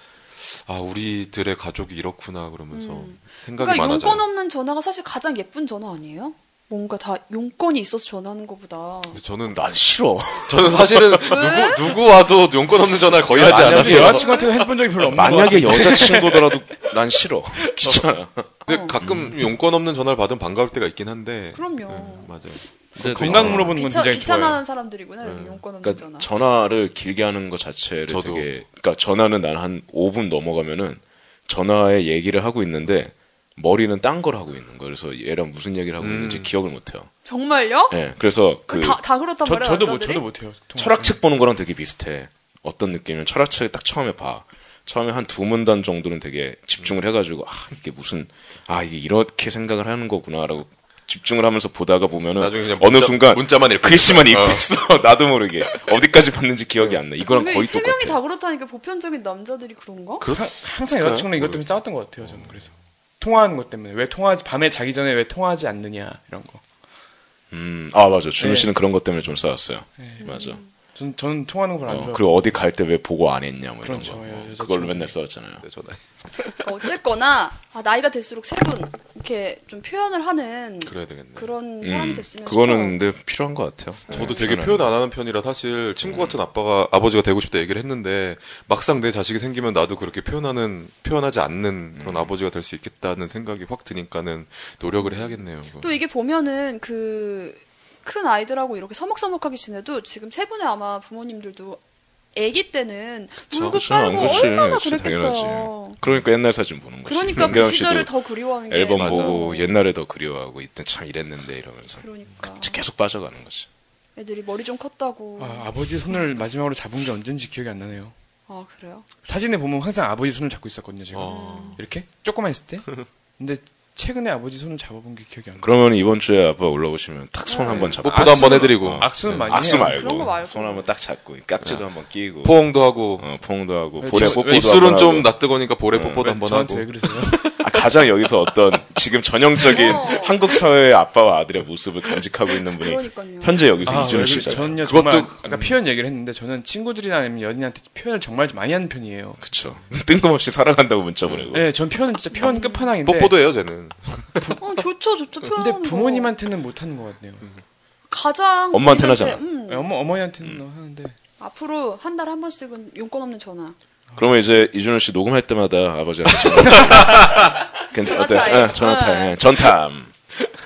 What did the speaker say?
아 우리들의 가족이 이렇구나 그러면서 음. 생각이 그러니까 많아져요. 용건 없는 전화가 사실 가장 예쁜 전화 아니에요? 뭔가 다 용건이 있어서 전화하는 것보다 근데 저는 난 싫어. 저는 사실은 누구 누구 와도 용건 없는 전화를 거의 하지 아니, 아니, 않아요. 근데 여자친구한테도 해본 적이 별로 없는 것 만약에 같아요. 여자친구더라도 난 싫어. 귀찮아. 근데 가끔 음. 용건 없는 전화를 받으면 반가울 때가 있긴 한데. 그럼요. 네, 맞아요. 뭐. 건강 물어보는 건 귀차, 네. 굉장히 좋아요. 귀찮아하는 사람들이구나 여기 용건 없는 그러니까 전화. 전화를 길게 하는 것 자체를 저도. 되게 그러니까 전화는 난 한 5분 넘어가면은 전화에 얘기를 하고 있는데 머리는 딴 걸 하고 있는 거예요. 그래서 얘랑 무슨 얘기를 하고 음. 있는지 기억을 못 해요. 정말요? 예. 그래서 그 다, 다 그렇단 저, 말이야 저도 뭐 못 남자들이? 저도 못해요. 통화. 철학책 보는 거랑 되게 비슷해. 어떤 느낌이면 철학책을 딱 처음에 봐. 처음에 한 두 문단 정도는 되게 집중을 해가지고 아 이게 무슨 아 이게 이렇게 생각을 하는 거구나라고 집중을 하면서 보다가 보면은 나중에 그냥 음. 어느 문자- 순간 그 문자만 읽고 글씨만 있어. 읽고 어. 있어 나도 모르게 어디까지 봤는지 기억이 안 나. 이거랑 근데 거의 세 명이 똑같아. 다 그렇다니까 보편적인 남자들이 그런가? 하- 항상 음. 여자친구랑 이것 때문에 싸웠던 것 같아요. 저는 그래서 통화하는 것 때문에 왜 통화하지 밤에 자기 전에 왜 통화하지 않느냐 이런 거. 음, 아 맞아. 준우 네. 씨는 그런 것 때문에 좀 싸웠어요. 네. 음. 음. 맞아. 전 저는 통화하는 걸 별로 안 어, 좋아. 그리고 어디 갈 때 왜 보고 안 했냐 뭐 이런 그렇죠. 거. 예, 어, 여자친구. 그걸로 맨날 싸웠잖아요. 네, 전화. 그러니까 어쨌거나 아, 나이가 들수록 세 분 이렇게 좀 표현을 하는 그래야 되겠네. 그런 사람이 음, 됐으면 그거는 근데 필요한 것 같아요. 저도 네, 되게 저는. 표현 안 하는 편이라 사실 친구 같은 아빠가 아버지가 되고 싶다 얘기를 했는데 막상 내 자식이 생기면 나도 그렇게 표현하는 표현하지 않는 그런 아버지가 될 수 있겠다는 생각이 확 드니까는 노력을 해야겠네요. 그거. 또 이게 보면은 그 큰 아이들하고 이렇게 서먹서먹하게 지내도 지금 세 분의 아마 부모님들도 아기 때는 물고 그렇죠. 빨고 그렇지. 얼마나 그렇지, 그랬겠어요. 당연하지. 그러니까 옛날 사진 보는 거지. 그러니까 그 김경현 시절을 씨도 더 그리워하는 게 앨범 맞아. 보고 옛날에 더 그리워하고 이때 참 이랬는데 이러면서 그러니까 계속 빠져가는 거지. 애들이 머리 좀 컸다고 아, 아버지 손을 마지막으로 잡은 게 언젠지 기억이 안 나네요. 아 그래요? 사진에 보면 항상 아버지 손을 잡고 있었거든요. 제가 아. 이렇게 조그만 했을 때. 근데 최근에 아버지 손을 잡아본 게 기억이 안 나. 그러면 이번 주에 아빠 올라오시면 딱 네. 손 한번 잡고 뽀뽀도 한번 해드리고 악수는 많이 악수 해요. 말고, 그런 거 말고. 손 한번 딱 잡고 깍지도 한번 끼고 포옹도 하고 뭐 어, 포옹도 하고 왜 볼에 저- 뽀뽀도 왜 입술은 한번 좀 하고. 낯뜨거니까 볼에 뽀뽀도 왜 한번 저한테 하고. 왜 그러세요? 아, 가장 여기서 어떤 지금 전형적인 어. 한국 사회의 아빠와 아들의 모습을 간직하고 있는 분이 그러니까요. 현재 여기서 아, 이준우 왜 씨잖아요. 저는요 그것도- 음. 정말 아까 표현 얘기를 했는데 저는 친구들이나 아니면 연인한테 표현을 정말 많이 하는 편이에요. 그쵸. 뜬금없이 사랑한다고 문자 보내고. 네, 전 표현은 진짜 표현 끝판왕인데. 아, 뽀뽀도 해요, 쟤는. 어 좋죠 좋죠 표현하는 근데 거. 부모님한테는 못하는 것 같네요. 가장 엄마한테는 본인한테, 하잖아. 음, 네, 어머 어머니한테는 하는데 앞으로 한 달에 한 번씩은 용건 없는 전화. 그러면 이제 이준우 씨 녹음할 때마다 아버지한테 전화. 괜찮- 어때? 전화타임. 예, 전화타임. 전탐.